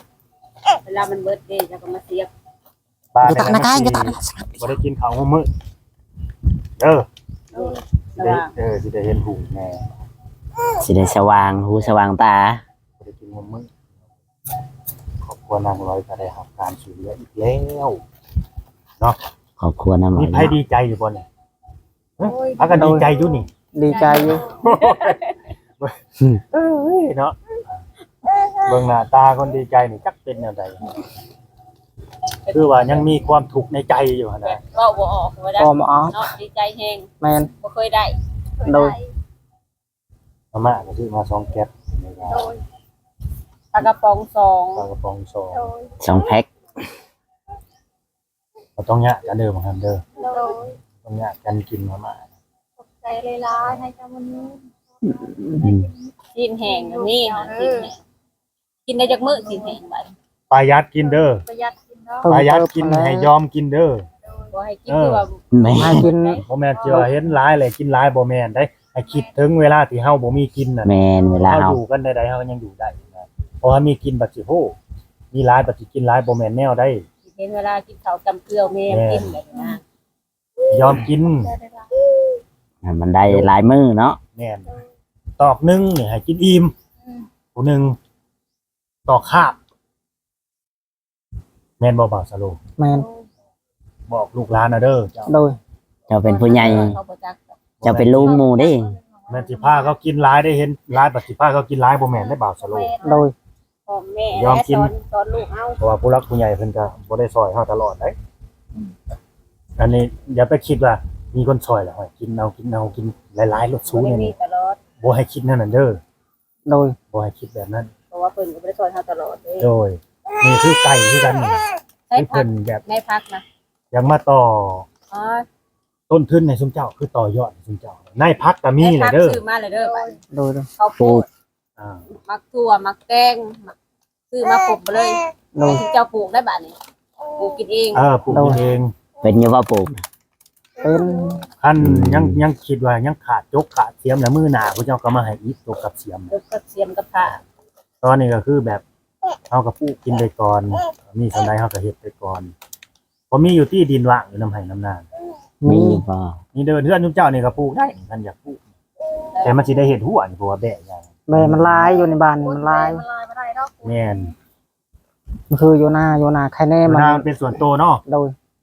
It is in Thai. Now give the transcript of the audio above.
เวลามันเบิดเดย์แล้วก็มาเสียบ บ้าอนยู่ตักนะกายอยู่ตักบ่ได้กินข้าวมื้อเออระได้ว่างเออสิได้เห็นหูแน่สิได้สว่างหูสว่างตา บ่ได้กินมื้อครอบครัวนางร้อยก็ได้รับการช่วยเหลืออีกแล้วครอบครัวน้ำหน่มีอยใครดีใจอยู่บ่เนี่ยเอ้ยพากันดีใจอยู่นี่ดีใจอยู่ เอ้ยเนาะเบิ่งหน้าตาคนดีใจนี่จักเป็นแนวใด คือว่ายังมีความทุกข์ในใจอยู่หั่นนะก็บ่ออกบ่ได้ออมออฟเนาะดีใจแฮงแมน บ่เคยได้โดย มาม่าก็ซื้อมาสองแก๊สนี่ก็โดยปลากระป๋องสองปลากระป๋องสองโดยสองแพ็คบ่ต้องยะกันเด้อบ่ครับเด้อโดยต้องยะกันกินมาม่าตกใจเลยล่ะให้จำวันนี้อืมกินแห้งก็มีหากินแห้งกินได้จักมื้อกินแห้งบัดประหยัดกินเด้อประหยัด กินเนาะประหยัดกินให้ยอมกินเด้อบ่ให้กินคือว่าแม่ให้กินบ่แม่นเจอเห็นหลายเลยกินหลายบ่แม่นได้ให้คิดถึงเวลาที่เฮาบ่มีกินน่ะแม่นเวลาเฮาเฮาอยู่กันใดๆเฮาก็ยังอยู่ได้นะเพราะว่ามีกินบัดสิโหมีหลายบัดสิกินหลายบ่แม่นแนวได้เห็นเวลากินข้าวจำเกลือแม่กินแบบนี้นะยอมกินได้ได้ละมันได้หลายมือเนาะแม่นตอกหนึงนี่ให้กินอิ่มผู้หนึงตอกคาบ แม่นบ่บ่าวสโลแมนบอกลูกหลานน่ะเด้อเจ้าโดยเจ้าเป็นผู้ใหญ่เขาบ่จักเจ้าเป็นลุงหมู่เดิแม่นสิพาเขากินหลายได้เห็นหลายบัดสิพาเขากินหลายบ่แม่นได้บ่าวสโลโดยพ่อแม่ยอมกินสอนสอนลูกเอาเพราะว่าผู้รักผู้ใหญ่เพิ่นก็บ่ได้ซอยเฮาตลอดเด้อันนี้อย่าไปคิดว่ามีคนซอยแล้วให้กินเอากินเอากินหลายๆรสสูบ่ได้เนี่ยมีนี่ตลอดบ่ให้คิดนั่นน่ะเด้อโดยบ่ให้คิดแบบนั้น เพราะว่าเพิ่นก็บ่ได้สอนเฮาตลอดเด้โดย นี่คือไก่คือกันนี่ใช้คือพัเพิ่กนแบบในพักนะอยากมาต่ออ๋อต้นทุนให้ซุมเจ้าคือต่อยอดให้ซุมเจ้าในพักก็มีในแหพัละกเด้อซื้อมาเลยเด้อบัดโดยโดยข้าวโพดอ่ามักถั่วมักแตงมักซื้อมาปลูกไปเลยโดย เจ้าปลูกได้บัดนี้ปลูกกินเองเออปลูกกินเองเป็นอยู่ว่าปลูกเป็นคันยังยังคิดว่ายังขาดจกขาดเสียมแล้วมื้อหน้าผู้เจ้าก็มาให้อีกจกกับเสียมเดี๋ยวก็เสียมกับผ้าตอนนี้ก็คือแบบ เอากับผู้กินไปก่อน มีสำไรเขาก็เฮ็ดไปก่อนเพอมีอยู่ที่ดินว่างอยู่น้ำไห้น้ำนามีมีอยู่บ่นี่เดินเพื่อนทุกเจ้านี่ก็ปลูกได้ท่านอยากปลูกแต่มันสิได้เห็ดหัวนี่เพราะว่าแบะอย่างแม่มันลายอยู่ในบ้านนี่มันลายมันลายมาได้ดอกแม่นมันคืออยู่หน้าอยู่หน้าใครแน่เวมันลามันเป็นส่วนโตวเนาะโดย